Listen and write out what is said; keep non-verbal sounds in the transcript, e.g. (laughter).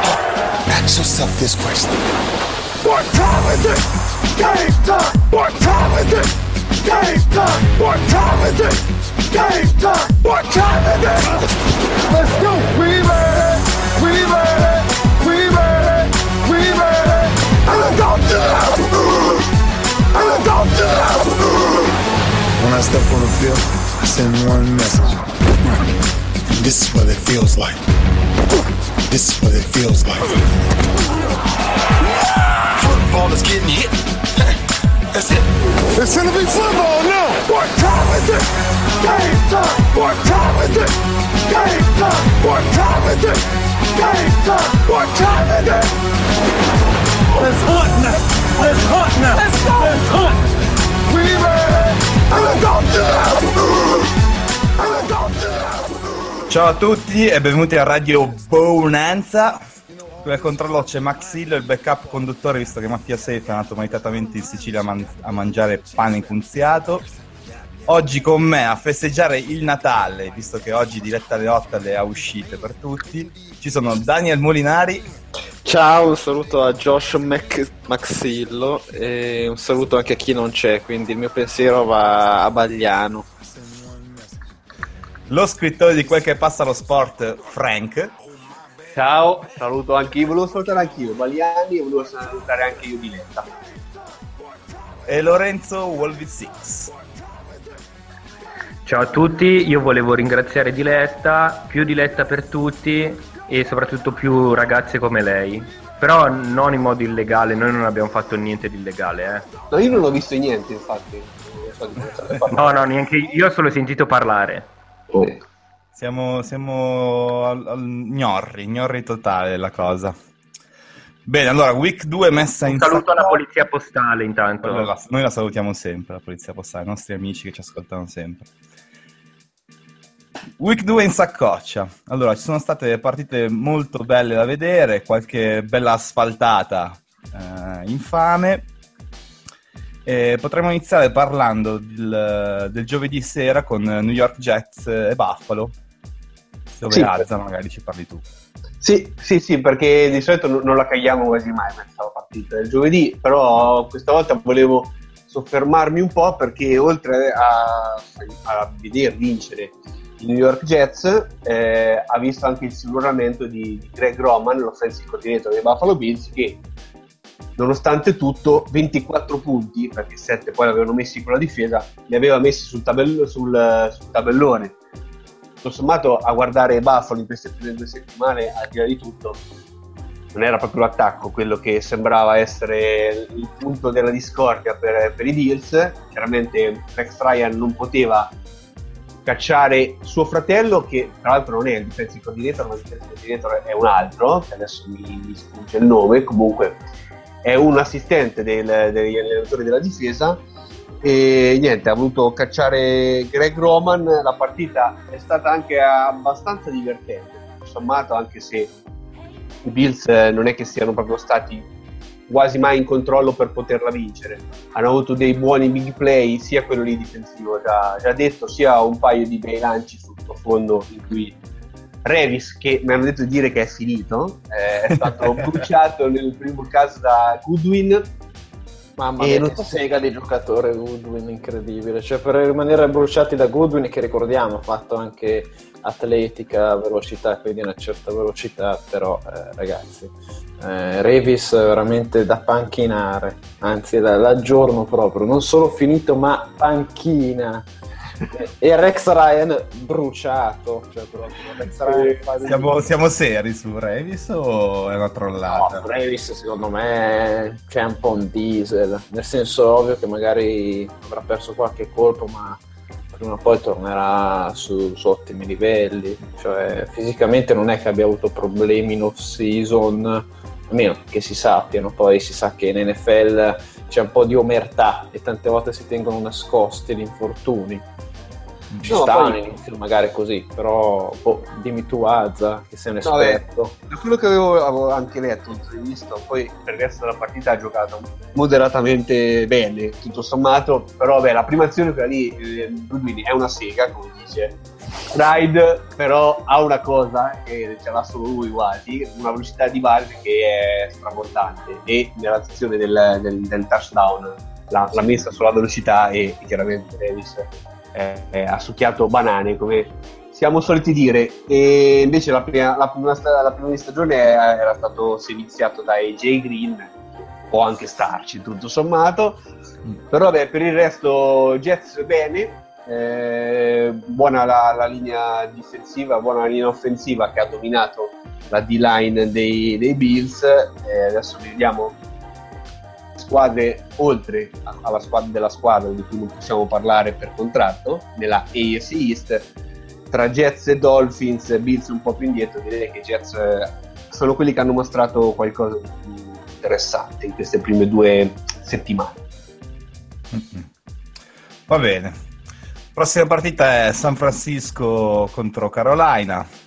ask yourself this question. What time is it? Game time! What time is it? Game time! What time is it? Game time! What time is it? Let's go! We made it! We made it! We made it! We made it! And it's on to And it's on to When I step on the field, I send one message. This is what it feels like. This is what it feels like. Football is getting hit. That's it. It's gonna be football now. What time is it? Game time. What time is it? Game time. What time is it? Game time. What time is it? Let's hunt now. Let's hunt now. Let's go. Let's hunt. We made And let's go to And let's go to Ciao a tutti e benvenuti a Radio Bonanza. Al controllo c'è Maxillo, il backup conduttore, visto che Mattia Seif è andato meritatamente in Sicilia a, man- a mangiare pane cunziato. Oggi con me a festeggiare il Natale, visto che oggi diretta alle 8 le ha uscite per tutti, ci sono Daniel Molinari. Ciao, un saluto a Josh Mac- Maxillo e un saluto anche a chi non c'è, quindi il mio pensiero va a Bagliano. Lo scrittore di quel che passa lo sport, Frank. Ciao, saluto anche io, volevo salutare anche io, Baliani e volevo salutare anche io Diletta. E Lorenzo Wolvi Six. Ciao a tutti, io volevo ringraziare Diletta, più Diletta per tutti e soprattutto più ragazze come lei. Però non in modo illegale, noi non abbiamo fatto niente di illegale, eh. No, io non ho visto niente, infatti. No, no, neanche io, io ho solo sentito parlare. Oh. Siamo, siamo al, al gnorri, gnorri totale la cosa. Bene, allora, week 2 messa in Un saluto alla polizia postale intanto. La- noi la salutiamo sempre, la polizia postale, i nostri amici che ci ascoltano sempre. Week 2 in saccoccia. Allora, ci sono state partite molto belle da vedere, qualche bella asfaltata eh, infame. E potremmo iniziare parlando del, del giovedì sera con New York Jets e Buffalo, dove Sì. Azza magari ci parli tu. Sì, sì, sì, perché di solito non, la cagliamo quasi mai questa partita del giovedì, però questa volta volevo soffermarmi un po' perché oltre a, a vedere vincere i New York Jets, eh, ha visto anche il silluramento di, di Greg Roman, l'offensive coordinator dei Buffalo Bills, che nonostante tutto 24 punti, perché 7 poi l'avevano messi con la difesa, li aveva messi sul, tabello- sul- sul tabellone tutto sommato a guardare Buffalo in queste prime due settimane, al di là di tutto, non era proprio l'attacco quello che sembrava essere il punto della discordia per, per i Bills. Chiaramente Rex Ryan non poteva cacciare suo fratello, che tra l'altro non è il defensive coordinator, ma il defensive coordinator è un altro, che adesso mi, mi sfugge il nome, comunque è un assistente del- degli allenatori della difesa e niente, ha voluto cacciare Greg Roman. La partita è stata anche abbastanza divertente, sommato, anche se i Bills eh, non è che siano proprio stati quasi mai in controllo per poterla vincere. Hanno avuto dei buoni big play, sia quello lì difensivo già, già detto, sia un paio di bei lanci sul profondo in cui Revis, che mi hanno detto di dire che è finito, eh, è stato (laughs) bruciato nel primo caso da Goodwin. Mamma mia, non che so se- sega di giocatore Goodwin, incredibile. Cioè, per rimanere bruciati da Goodwin, che ricordiamo, ha fatto anche atletica, velocità, quindi una certa velocità, però eh, ragazzi, eh, Revis veramente da panchinare, anzi la- l'aggiorno proprio, non solo finito ma panchina. E Rex Ryan bruciato, cioè Ryan Siamo, siamo seri su Revis o è una trollata? No, Travis secondo me c'è un po' un diesel, nel senso ovvio che magari avrà perso qualche colpo, ma prima o poi tornerà su, su ottimi livelli. Cioè, fisicamente non è che abbia avuto problemi in off season, almeno che si sappiano, poi si sa che in NFL c'è un po' di omertà e tante volte si tengono nascosti gli infortuni. Ci no, sta all'inizio magari così, però boh, dimmi tu Azza, che sei un esperto. No, da quello che avevo, avevo anche letto, visto, poi per il resto della partita ha giocato moderatamente bene, tutto sommato, però beh, la prima azione quella lì, eh, è una sega, come dice Ride, però ha una cosa che ce l'ha solo lui quasi, una velocità di base che è stravoltante e nell'azione del, del, del touchdown l'ha, l'ha, messa sulla velocità e, e chiaramente Davis eh, ha succhiato banane come siamo soliti dire. E invece la prima, la prima, la prima stagione era stato seviziato dai Jay Green può anche starci tutto sommato. Però beh, per il resto Jets bene. Eh, buona la, la, linea difensiva buona la linea offensiva che ha dominato la D-line dei, dei Bills. Eh, adesso vediamo squadre oltre alla squadra della squadra di cui non possiamo parlare per contratto, nella AFC East, tra Jets e Dolphins, Bills un po' più indietro, direi che Jets eh, sono quelli che hanno mostrato qualcosa di interessante in queste prime due settimane. Va bene. Prossima partita è San Francisco contro Carolina